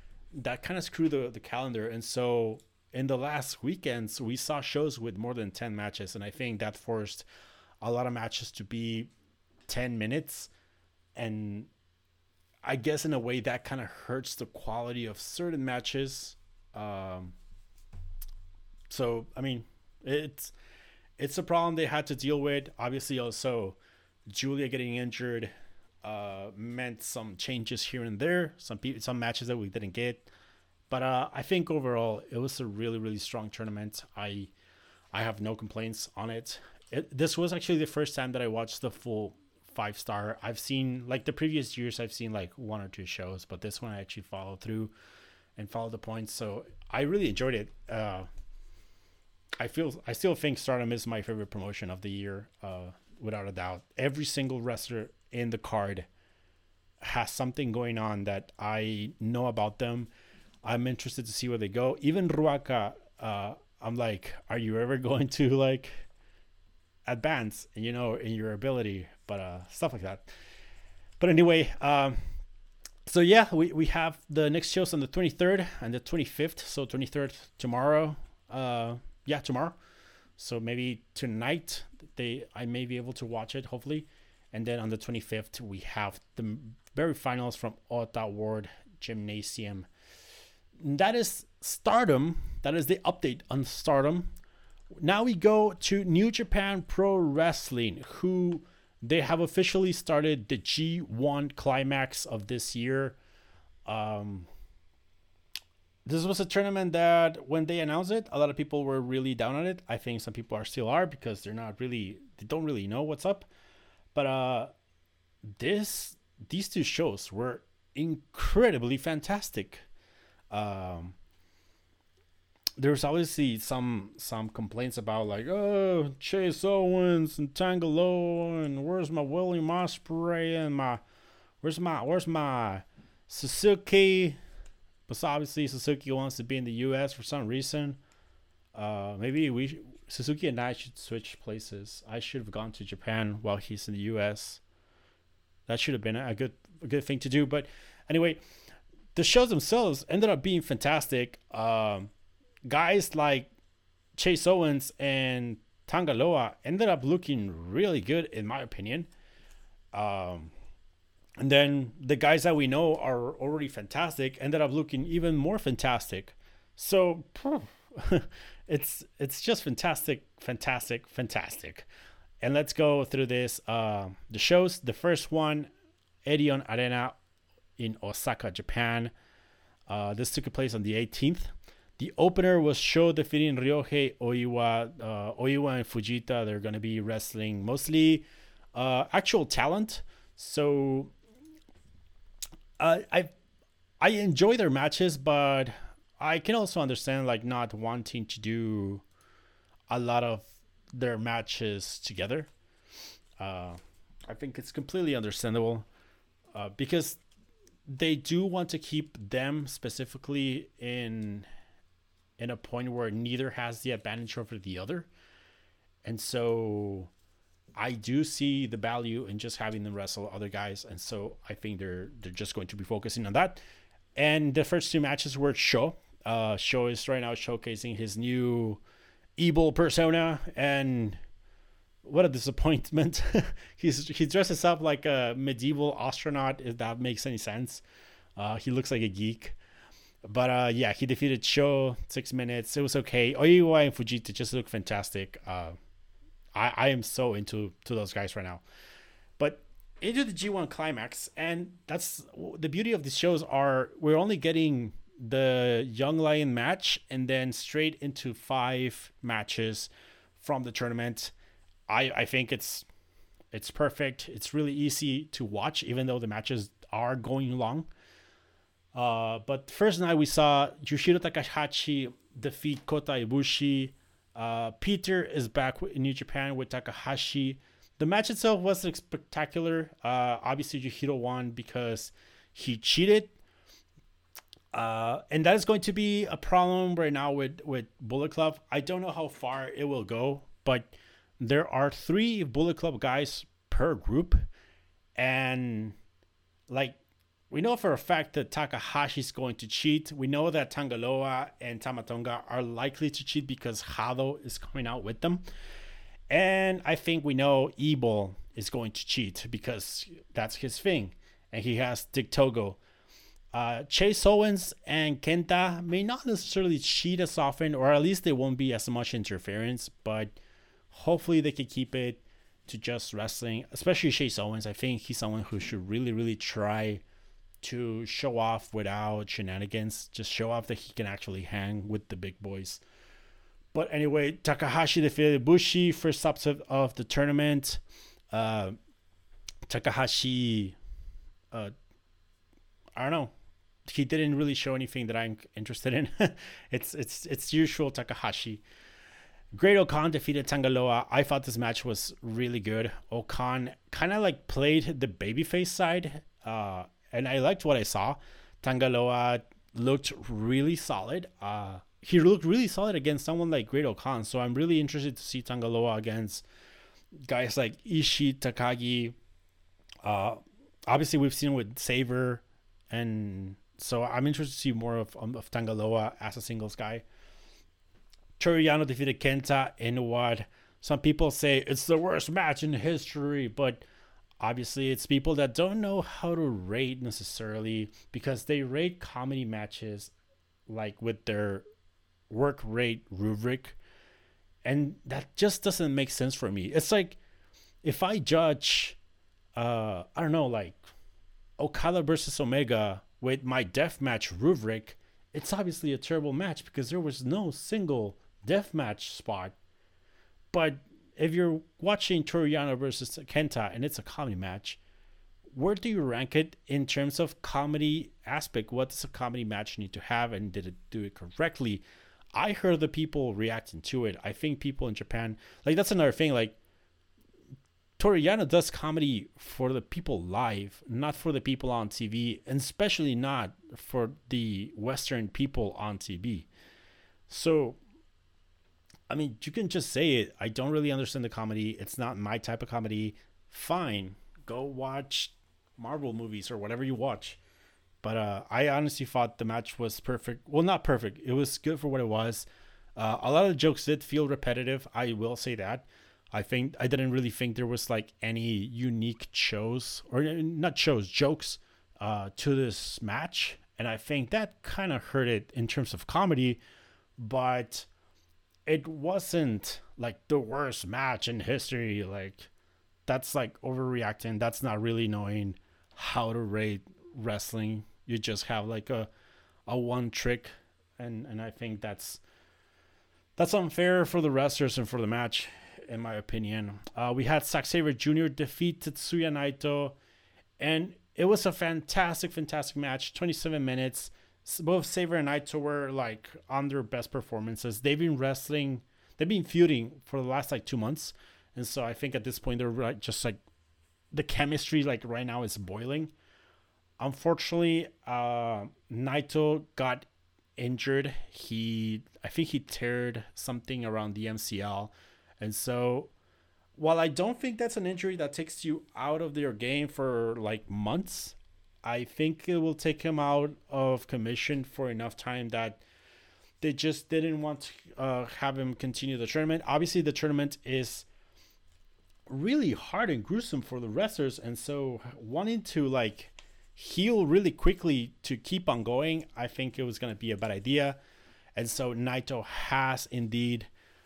That kind of screwed the, the calendar, and so in the last weekends we saw shows with more than 10 matches and i think that forced a lot of matches to be 10 minutes and I guess in a way that kind of hurts the quality of certain matches. Um, so I mean, it's it's a problem they had to deal with. Obviously, also Julia getting injured uh, meant some changes here and there. Some people, some matches that we didn't get, but uh, I think overall it was a really really strong tournament. I I have no complaints on it. it. This was actually the first time that I watched the full five star. I've seen like the previous years, I've seen like one or two shows, but this one I actually followed through and followed the points. So I really enjoyed it. Uh, I feel I still think Stardom is my favorite promotion of the year, uh, without a doubt. Every single wrestler in the card has something going on that I know about them. I'm interested to see where they go. Even Ruaka, uh, I'm like, are you ever going to like advance, you know, in your ability? but uh, stuff like that. But anyway, um, so yeah, we, we have the next shows on the 23rd and the 25th. So 23rd tomorrow. Uh, yeah, tomorrow. So maybe tonight they I may be able to watch it hopefully. And then on the 25th we have the very finals from Ota Ward Gymnasium. That is Stardom. That is the update on Stardom. Now we go to New Japan Pro Wrestling, who they have officially started the G1 climax of this year. Um, this was a tournament that when they announced it, a lot of people were really down on it. I think some people are still are because they're not really they don't really know what's up. But uh this these two shows were incredibly fantastic. Um there's obviously some some complaints about like oh Chase Owens and Tanga Loa and where's my William Ospreay and my where's my where's my Suzuki but obviously Suzuki wants to be in the US for some reason Uh, maybe we Suzuki and I should switch places. I should have gone to Japan while he's in the U.S. That should have been a good a good thing to do. But anyway, the shows themselves ended up being fantastic. Um, guys like Chase Owens and Tangaloa ended up looking really good, in my opinion. Um, and then the guys that we know are already fantastic ended up looking even more fantastic. So it's it's just fantastic, fantastic, fantastic. And let's go through this. Uh, the shows. The first one, Edion Arena in Osaka, Japan. Uh, this took place on the 18th. The opener was Sho defeating Ryohei Oiwa. Uh, Oiwa and Fujita, they're going to be wrestling mostly uh, actual talent. So uh, I I enjoy their matches, but I can also understand like not wanting to do a lot of their matches together. Uh, I think it's completely understandable uh, because they do want to keep them specifically in in a point where neither has the advantage over the other. And so I do see the value in just having them wrestle other guys. And so I think they're they're just going to be focusing on that. And the first two matches were Sho. Uh Sho is right now showcasing his new evil persona and what a disappointment. He's he dresses up like a medieval astronaut, if that makes any sense. Uh, he looks like a geek. But uh, yeah, he defeated Show six minutes. It was okay. Oiwa and Fujita just look fantastic. Uh, I I am so into to those guys right now. But into the G1 climax, and that's the beauty of these shows are we're only getting the Young Lion match and then straight into five matches from the tournament. I I think it's it's perfect. It's really easy to watch, even though the matches are going long. Uh, but first night we saw Yujiro Takahashi defeat Kota Ibushi. Uh, Pieter is back in New Japan with Takahashi. The match itself wasn't spectacular. Uh, obviously, Yujiro won because he cheated. Uh, and that is going to be a problem right now with, with Bullet Club. I don't know how far it will go, but there are three Bullet Club guys per group. And like we know for a fact that Takahashi is going to cheat. We know that Tangaloa and Tama Tonga are likely to cheat because Jado is coming out with them. And I think we know Evil is going to cheat because that's his thing. And he has Dick Togo. Uh, Chase Owens and Kenta may not necessarily cheat as often, or at least there won't be as much interference, but hopefully they can keep it to just wrestling, especially Chase Owens. I think he's someone who should really, really try to show off without shenanigans. Just show off that he can actually hang with the big boys. But anyway, Takahashi defeated Bushi first upset of the tournament. Uh, Takahashi, uh, I don't know. He didn't really show anything that I'm interested in. it's it's it's usual Takahashi. Great-O-Khan defeated Tangaloa. I thought this match was really good. O-Khan kind of like played the babyface side. Uh, and I liked what I saw. Tangaloa looked really solid. Uh, he looked really solid against someone like Great-O-Khan. So I'm really interested to see Tangaloa against guys like Ishii, Takagi. Uh, obviously, we've seen with Saver, and so I'm interested to see more of um, of Tanga Loa as a singles guy. Toru Yano defeated Kenta in what some people say it's the worst match in history, but obviously it's people that don't know how to rate necessarily because they rate comedy matches like with their work rate rubric and that just doesn't make sense for me. It's like if i judge uh i don't know like okada versus omega with my death match rubric it's obviously a terrible match because there was no single death match spot. But if you're watching Toru Yano versus Kenta and it's a comedy match, where do you rank it in terms of comedy aspect? What does a comedy match need to have, and did it do it correctly? I heard the people reacting to it. I think people in Japan, like that's another thing. Like Toru Yano does comedy for the people live, not for the people on TV, and especially not for the Western people on TV. So I mean, you can just say it. I don't really understand the comedy. It's not my type of comedy. Fine, go watch Marvel movies or whatever you watch. But uh, I honestly thought the match was perfect. Well, not perfect. It was good for what it was. Uh, a lot of the jokes did feel repetitive. I will say that. I think I didn't really think there was like any unique shows or uh, not shows jokes uh, to this match, and I think that kind of hurt it in terms of comedy. But it wasn't like the worst match in history. Like that's like overreacting. That's not really knowing how to rate wrestling. You just have like a a one trick, and and I think that's that's unfair for the wrestlers and for the match, in my opinion. Uh, we had Zack Sabre Jr. defeat Tetsuya Naito, and it was a fantastic, fantastic match. 27 minutes. Both Sabre and Naito were like on their best performances. They've been wrestling, they've been feuding for the last like two months, and so I think at this point they're like just like the chemistry like right now is boiling. Unfortunately, uh, Naito got injured. He, I think he teared something around the MCL, and so while I don't think that's an injury that takes you out of your game for like months, I think it will take him out of commission for enough time that they just didn't want to uh, have him continue the tournament. Obviously, the tournament is really hard and gruesome for the wrestlers, and so wanting to like heal really quickly to keep on going, I think it was going to be a bad idea. And so Naito has indeed